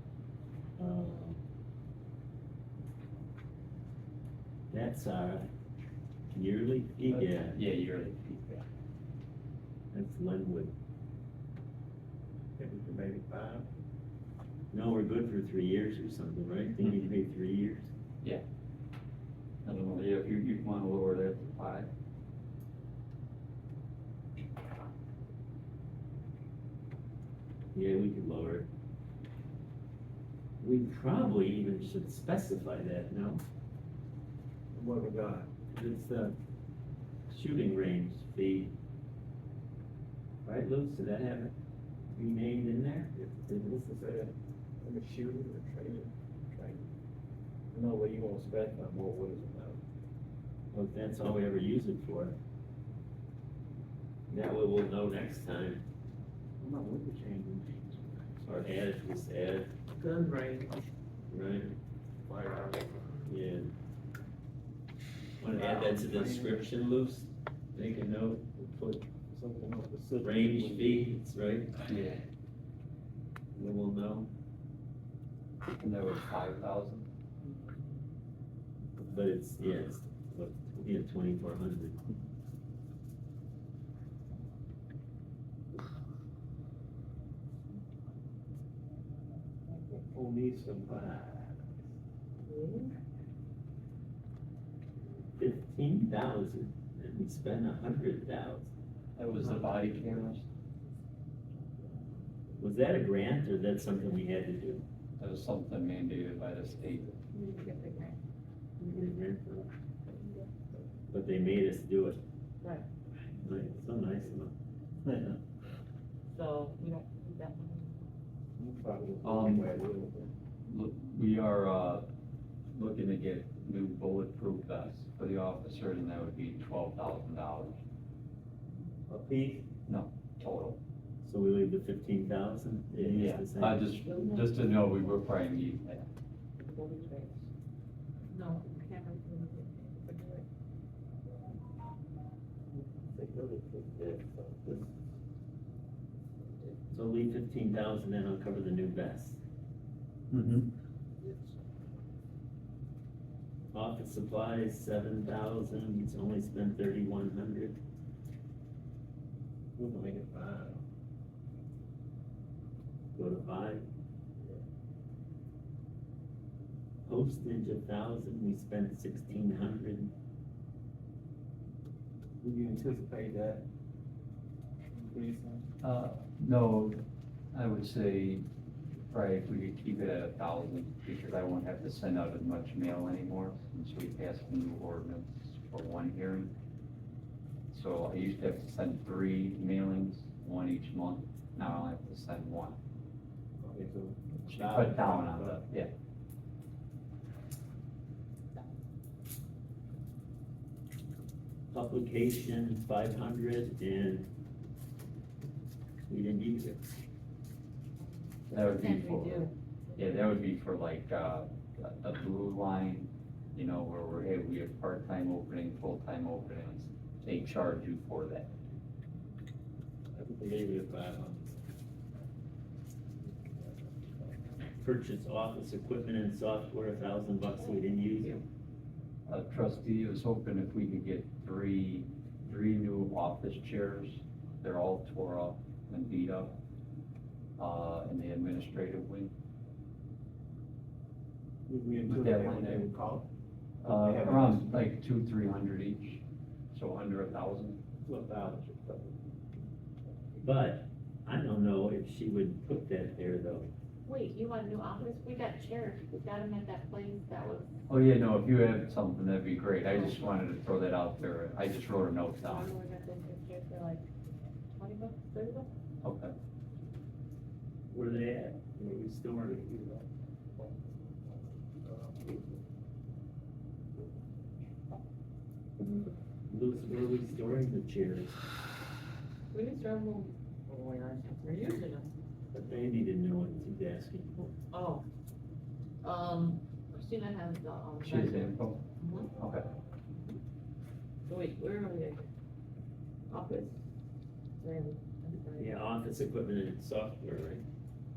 Um, That's our yearly fee guide. Yeah, yearly fee, yeah. That's Linwood. It was maybe five. No, we're good for three years or something, right? Then you pay Mm-hmm. three years. I don't know, yeah, if you, you want to lower that to five. Yeah, we could lower it. We probably even should specify that, no? What we got? It's the shooting range fee. Right, Lou, did that have it renamed in there? This is a, like a shooter or a trailer, trailer. I know what you want to spec, but more what is it now? Well, if that's all we ever use it for. That way we'll know next time, I'm not with the changing names. or add it, just add it, Gun range. right? Firearm. Yeah. Want to add that to the description, Luce? Make a note, put Something on the. system. range fee, that's right, Yeah. then we'll know. And that was five thousand? But it's, yeah, it's, what, yeah, twenty-four hundred. We'll need some, uh, Fifteen thousand, and we spent a hundred thousand. That was the body cameras? Was that a grant, or that's something we had to do? That was something mandated by the state. We get a grant for it? But they made us do it. Right. Like, so nice of them. So we don't need that one. you probably. Um, Look, we are, uh, looking to get new bulletproof vests for the officers, and that would be twelve thousand dollars A piece, total. so we leave the fifteen thousand? I just, just to know, we were probably need that. No, cameras. we don't get that. So leave fifteen thousand, then I'll cover the new vest. Mm-hmm. Office supplies, seven thousand, it's only spent thirty-one hundred. We're gonna make it five. go to five. Postage a thousand, we spent sixteen hundred, Do you anticipate that? Increasing? Uh, no, I would say, probably if we could keep it at a thousand, because I won't have to send out as much mail anymore, since we passed the new ordinance for one hearing. So I used to have to send three mailings, one each month, now I only have to send one. Okay, so. She cut down on that, yeah. publication five hundred, and we didn't use it. That would be Then we for, do. yeah, that would be for like, uh, the- the blue line, you know, where we're, hey, we have part-time opening, full-time openings. They charge you for that. Maybe uh, a five hundred. Purchase office equipment and software, a thousand bucks, we didn't use it. A trustee was hoping if we could get three, three new office chairs. They're all tore up and beat up, uh, in the administrative wing. We, we Put anticipate that one what they there. would call Uh, Yeah. around like two, three hundred each, so under a thousand. it, twelve dollars or something. But I don't know if she would put that there though. Wait, you want a new office? We got chairs, we got them at that place that was. Oh, yeah, no, if you have something, that'd be great. I just wanted to throw that out there. I just wrote a note down. We got them new chairs for like twenty bucks, thirty bucks? Okay. Where they at? Where we storing it? Uh, Luce, where are we storing the chairs? We just drove them. Where? We're using them. But they need to know what he's asking for. Oh. Um, Christina has the, um. She has info? Mhm. Okay. Wait, where are we? at? Office. Where are we? I'm sorry. Yeah, office equipment and software, right?